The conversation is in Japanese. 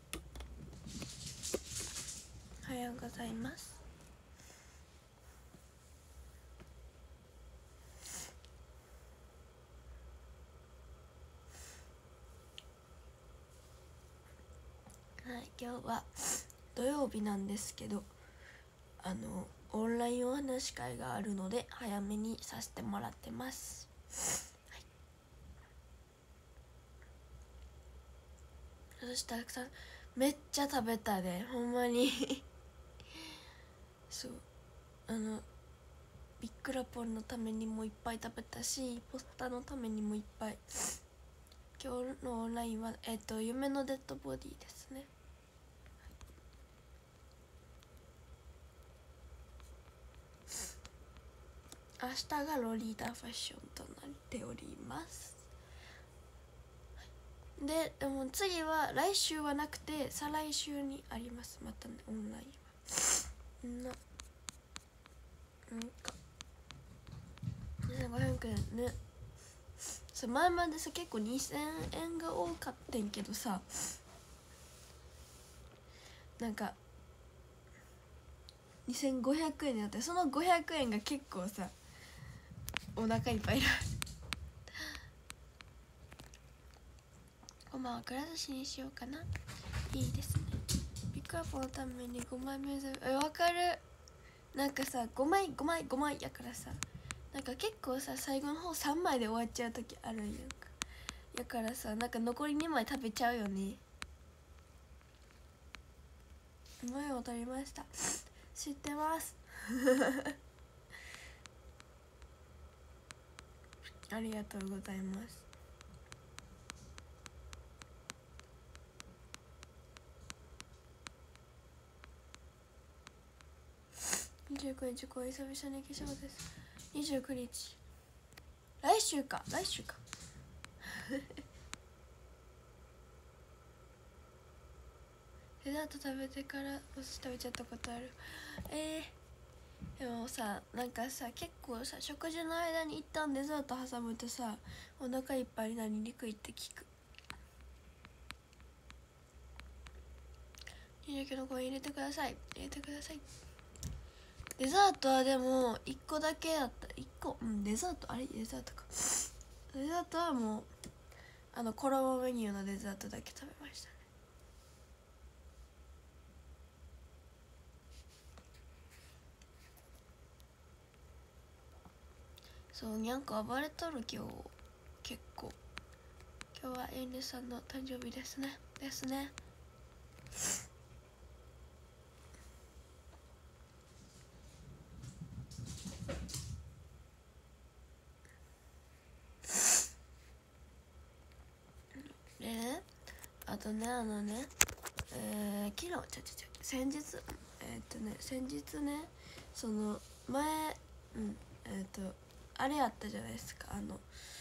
おはようございます。はい今日は土曜日なんですけどあのオンラインお話し会があるので早めにさせてもらってます、はい、そしたくさんめっちゃ食べたで。ほんまに。そう。あのビックラポンのためにもいっぱい食べたしポスターのためにもいっぱい。今日のオンラインはえっ、と夢のデッドボディですね。明日がロリータファッションとなっております。ででも次は来週はなくて再来週にあります。またねオンラインは。ななんか。2500円ね。そう前までさ結構2000円が多かったんけどさ。なんか。2500円になってその500円が結構さお腹いっぱいごまはくら寿司にしようかな。いいですね。ピックアップのために5枚目ずえわかる。なんかさ5枚5枚5枚やからさ。なんか結構さ最後の方3枚で終わっちゃう時あるんやんか。やからさなんか残り2枚食べちゃうよね。前を取りました。知ってます。ありがとうございます。29日こう久々に化粧です。29日来週か。来週か。デザート食べてからお寿司食べちゃったことある。えー、でもさなんかさ結構さ食事の間に一旦デザート挟むとさお腹いっぱいになりにくいって聞く。29の声入れてください。入れてください。デザートはでも1個だけだった。1個？うんデザート？あれ？デザートか。デザートはもうあの衣メニューのデザートだけ食べましたねそうにゃんこ暴れとる今日。結構。今日はエンレさんの誕生日ですね。ですね。でねあとねあのねえー、昨日ちゃちゃちゃ先日えーっとね先日ねその前うんえーっとあれやったじゃないですか。あの